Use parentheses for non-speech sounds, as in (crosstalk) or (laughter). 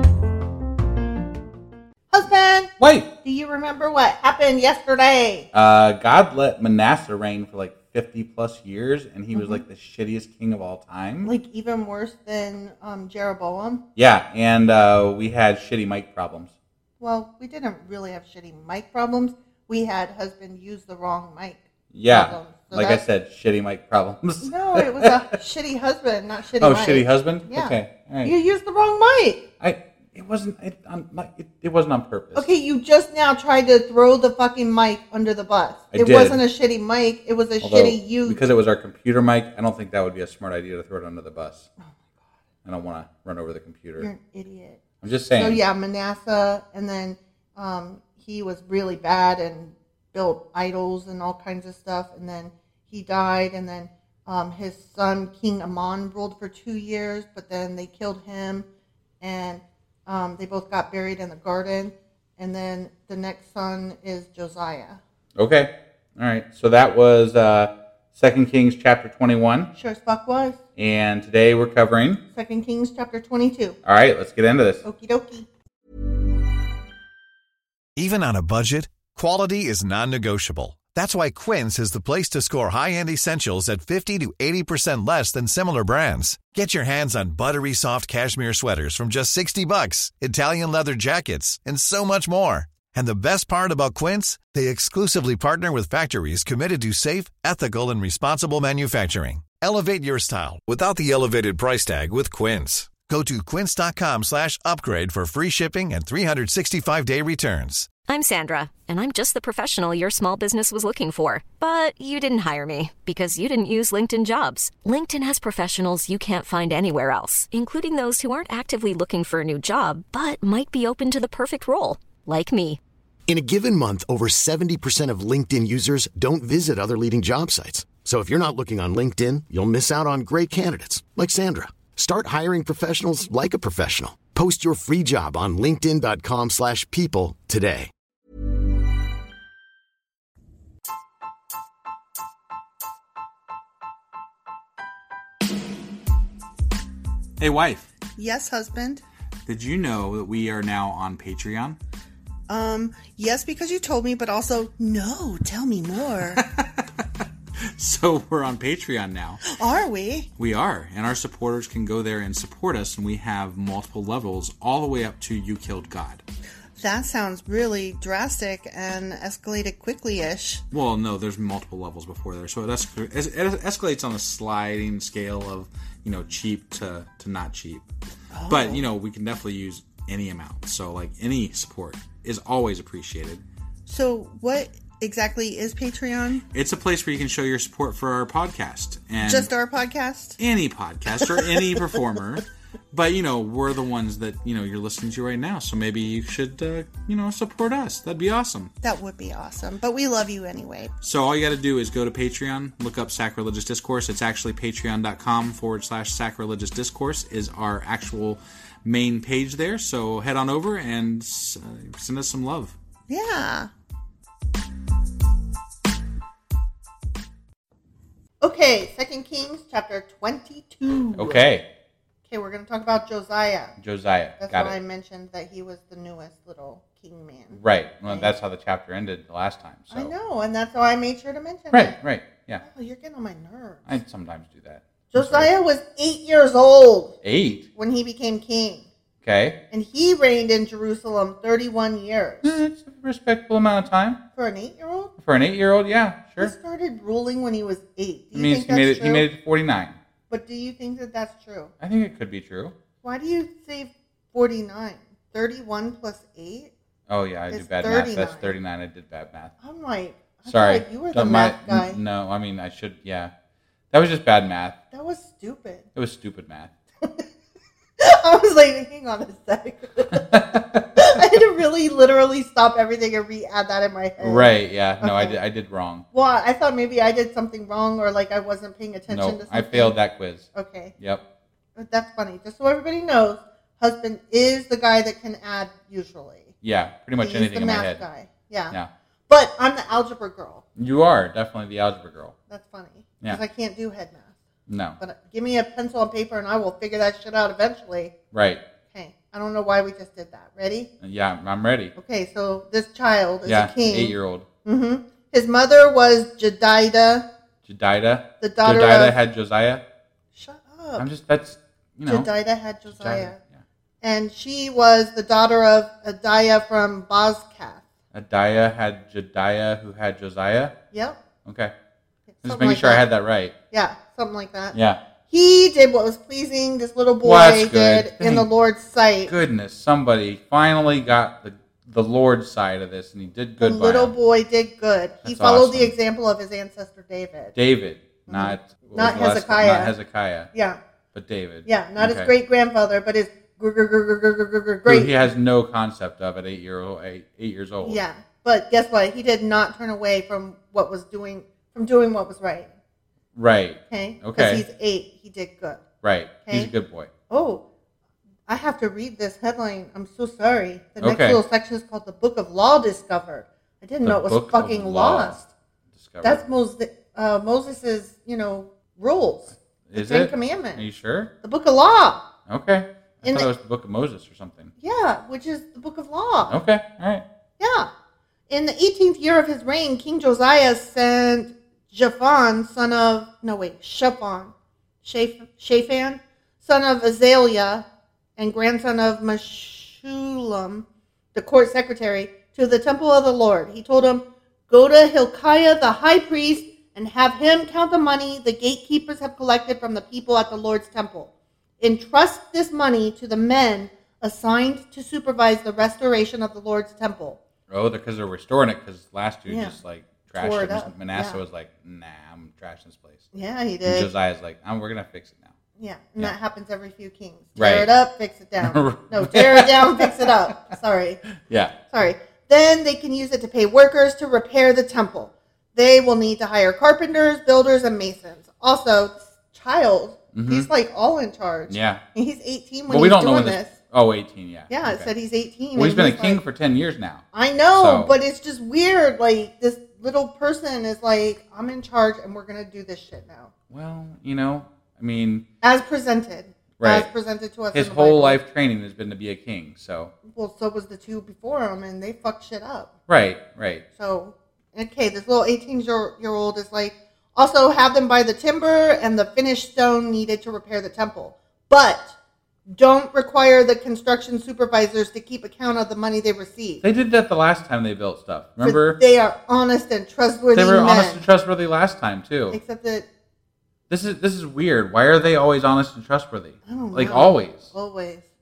Husband, Wait! do you remember what happened yesterday? Uh, God let Manasseh reign for like 50 plus years, and he was like the shittiest king of all time. Mm-hmm. Like even worse than um, Jeroboam. yeah, and uh, we had shitty mic problems. Well, we didn't really have shitty mic problems. We had husband use the wrong mic. Yeah, Problem. So like I that's- said, shitty mic problems. (laughs) No, it was a shitty husband, not shitty. oh, mic. shitty husband. Yeah. Okay. All right. You used the wrong mic. I it wasn't it, on, my- it, it wasn't on purpose. Okay, you just now tried to throw the fucking mic under the bus. I it did. wasn't a shitty mic. It was a Although, shitty you. because it was our computer mic. I don't think that would be a smart idea to throw it under the Oh bus. I don't want to run over the computer. you're an idiot. I'm just saying. So yeah, Manasseh, and then um, he was really bad and built idols and all kinds of stuff, and then he died, and then um, his son King Amon ruled for two years, but then they killed him, and um, they both got buried in the garden, and then the next son is Josiah. Okay. All right. So that was uh, Second Kings chapter 21, Sure as fuck was. and today we're covering. Second Kings chapter twenty-two. All right, let's get into this. Okie dokie. Even on a budget, quality is non-negotiable. That's why Quince is the place to score high-end essentials at 50 to 80% less than similar brands. Get your hands on buttery soft cashmere sweaters from just 60 bucks, Italian leather jackets, and so much more. And the best part about Quince, they exclusively partner with factories committed to safe, ethical, and responsible manufacturing. Elevate your style without the elevated price tag with Quince. Go to quince.com slash upgrade for free shipping and 365-day returns. I'm Sandra, and I'm just the professional your small business was looking for. But you didn't hire me because you didn't use LinkedIn jobs. LinkedIn has professionals you can't find anywhere else, including those who aren't actively looking for a new job but might be open to the perfect role, like me. In a given month, over 70% of LinkedIn users don't visit other leading job sites. So if you're not looking on LinkedIn, you'll miss out on great candidates like Sandra. Start hiring professionals like a professional. Post your free job on linkedin.com/people slash people today. Hey, wife, Yes, husband. did you know that we are now on Patreon? (laughs) Um, yes, because you told me, but also, no, tell me (laughs) more. So we're on Patreon now. Are we? We are, and our supporters can go there and support us, and we have multiple levels all the way up to You Killed God. That sounds really drastic and escalated quickly ish. Well, no, there's multiple levels before there, so it, es- it escalates on a sliding scale of you know cheap to to not cheap. But you know we can definitely use any amount, so like any support is always appreciated. So, what exactly is Patreon? It's a place where you can show your support for our podcast and Just our podcast? any podcast or any (laughs) performer. But you know we're the ones that you know you're listening to right now, so maybe you should uh, you know support us. That'd be awesome. That would be awesome. But we love you anyway. So all you got to do is go to Patreon, look up Sacrilegious Discourse. It's actually patreon.com forward slash sacrilegious discourse is our actual main page there. So head on over and uh, send us some love. Yeah. Okay, Second Kings chapter 22. Okay, Okay, we're going to talk about Josiah. Josiah, That's got why I it. mentioned that he was the newest little king man. Right. Well, that's how the chapter ended the last time. So. I know, and that's why I made sure to mention Right. it. Right. Yeah. Oh, you're getting on my nerves. I sometimes do that. Josiah was eight years old Eight. when he became king, Okay. and he reigned in Jerusalem 31 years. That's a respectable amount of time For an eight-year-old, for an eight-year-old. Yeah. he Sure. started ruling when he was eight. It Do you means he think that's made it. true? He made it to forty-nine. But do you think that that's true? I think it could be true. Why do you say 49? 31 plus 8? Oh yeah, I It's did bad math. That's 39. thirty-nine. I did bad math. I'm like, I Sorry, thought you were the Don't- my- math guy. n- No, I mean I should. Yeah, that was just bad math. That was stupid. (laughs) It was stupid math. (laughs) I was like, hang on a sec. (laughs) I had to really literally stop everything and re add that in my head. Right? Yeah. No, I Okay. did. I did wrong. Well, I thought maybe I did something wrong or like I wasn't paying attention to No, something. I failed that quiz. Okay. Yep. But that's funny. Just so everybody knows, husband is the guy that can add usually. Yeah. Pretty much He's anything the in my math head. guy. Yeah. Yeah. But I'm the algebra girl. You are definitely the algebra girl. That's funny. Yeah. Because I can't do head math. No. But uh, give me a pencil and paper and I will figure that shit out eventually. Right. Okay. I don't know why we just did that. Ready? Yeah. I'm ready. Okay, so this child is Yeah. a king. Eight-year-old. hmm His mother was Jedida. Jedida. The daughter Jedida of- had Josiah. Shut up. I'm just. That's you know. Jedida had Jedida, Josiah. Yeah. And she was the daughter of Adiah from Bozkath. Adiah had Jediah, who had Josiah. Yep. Okay. Just making Something like sure I that. had that right. Yeah, something like that. Yeah. He did what was pleasing, this little boy Well, that's good. did in the Thank Lord's sight. goodness, somebody finally got the the Lord's side of this, and he did The good. by little him. boy did good. he That's followed the awesome. example of his ancestor David. David, not what was Mm-hmm. Not the last- Hezekiah. not Hezekiah, yeah, but David. yeah. Not Okay. his great grandfather, but his gr- gr- gr- gr- gr- gr- gr- Who great He has no concept of at eight year old, eight, eight years old. Yeah, but guess what? He did not turn away from what was doing from doing what was right. Right. Okay. Okay. Because he's eight, he did good. Right. He's a Okay. good boy. Oh, I have to read this headline. I'm so sorry. The next Okay. little section is called "The Book of Law Discovered." I didn't The know it Book was of fucking Law lost. Discovered. That's Moses. Uh, Moses's, you know, rules. The Is Ten it? Commandments. Are you sure? The Book of Law. Okay. I In thought the- it was the Book of Moses or something. Yeah, which is the Book of Law. Okay. All right. Yeah. In the 18th year of his reign, King Josiah sent Japhan, son of, no wait, Shaphan, Shaph- Shaphan, son of Azaliah, and grandson of Meshulam, the court secretary, to the temple of the Lord. He told him, Go to Hilkiah the high priest and have him count the money the gatekeepers have collected from the people at the Lord's temple. Entrust this money to the men assigned to supervise the restoration of the Lord's temple. Oh, because they're restoring it because last dude Yeah. just like trashed Tore it. it up, Manasseh yeah. was like, nah, I'm trashing this place. Yeah, he And did. Josiah's like, I'm, we're going to fix it now. yeah, and that happens every few kings. Tear Right. it up, fix it down. (laughs) no, tear it down, fix it up. Sorry. Yeah. Sorry. Then they can use it to pay workers to repair the temple. They will need to hire carpenters, builders, and masons. Also, this child, he's like all in charge. Mm-hmm. Yeah. And he's 18 when But we he's don't know doing when this. this. Oh, 18, yeah. Yeah, it Okay. said he's 18. Well, he's and been a king like- for 10 years now. I know, So- but it's just weird. Like, this little person is like, I'm in charge and we're going to do this shit now. Well, you know, I mean, As presented. Right. As presented to us. his in the whole Bible. life training has been to be a king. So, Well, so was the two before him, and they fucked shit up. right, right. So, okay, this little 18 year year old is like, also have them buy the timber and the finished stone needed to repair the temple. But don't require the construction supervisors to keep account of the money they receive. They did that the last time they built stuff. For Remember? They are honest and trustworthy They were men. honest and trustworthy last time, too. Except that This is this is weird. Why are they always honest and trustworthy? I don't like know. always. Always.